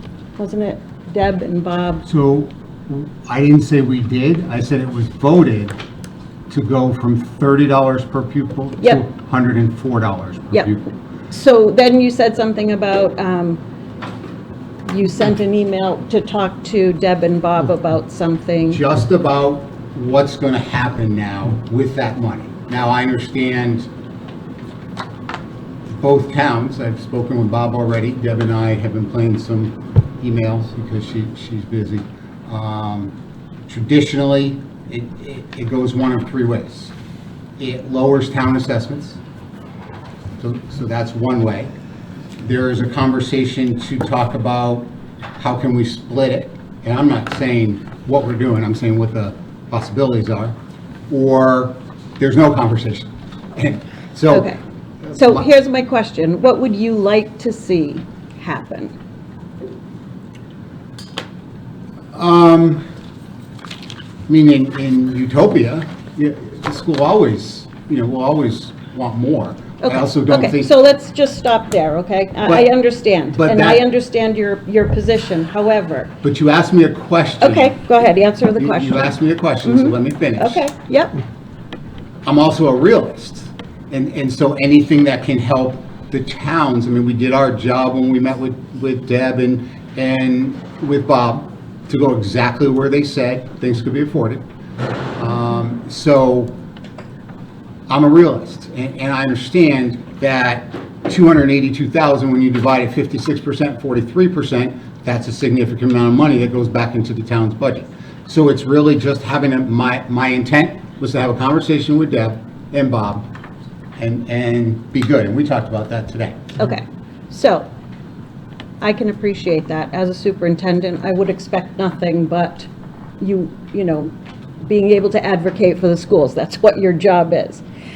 wasn't it Deb and Bob? So I didn't say we did, I said it was voted to go from $30 per pupil to Yep. $104 per Yep. pupil. So then you said something about, um, you sent an email to talk to Deb and Bob about something. Just about what's going to happen now with that money. Now, I understand both towns, I've spoken with Bob already, Deb and I have been playing some emails because she, she's busy. Um, Traditionally, it, it- it goes one of three ways. It lowers town assessments, so, so that's one way. There is a conversation to talk about how can we split it, and I'm not saying what we're doing, I'm saying what the possibilities are, or there's no conversation. So, Okay. So here's my question. What would you like to see happen? um, I mean, in, in utopia, yeah, the school always, you know, will always want more. I Okay, also don't okay, think. So let's just stop there, okay? I I But- understand, but and I that- understand your, your position. However, But you asked me a question. okay, go ahead, answer the You- question. Mm-hmm. You asked me a question, so let me finish. Okay, yep, I'm also a realist. And, and so anything that can help the towns, I mean, we did our job when we met with, with Deb and, and with Bob to go exactly where they said things could be afforded. Um, So I'm a realist and, and I understand that 282,000, when you divide it 56%, 43%, that's a significant amount of money that goes back into the town's budget. So it's really just having a, my, my intent was to have a conversation with Deb and Bob and, and be good. And we talked about that today. okay. So I can appreciate that. As a superintendent, I would expect nothing but you, you know, being able to advocate for the schools. That's what your job is.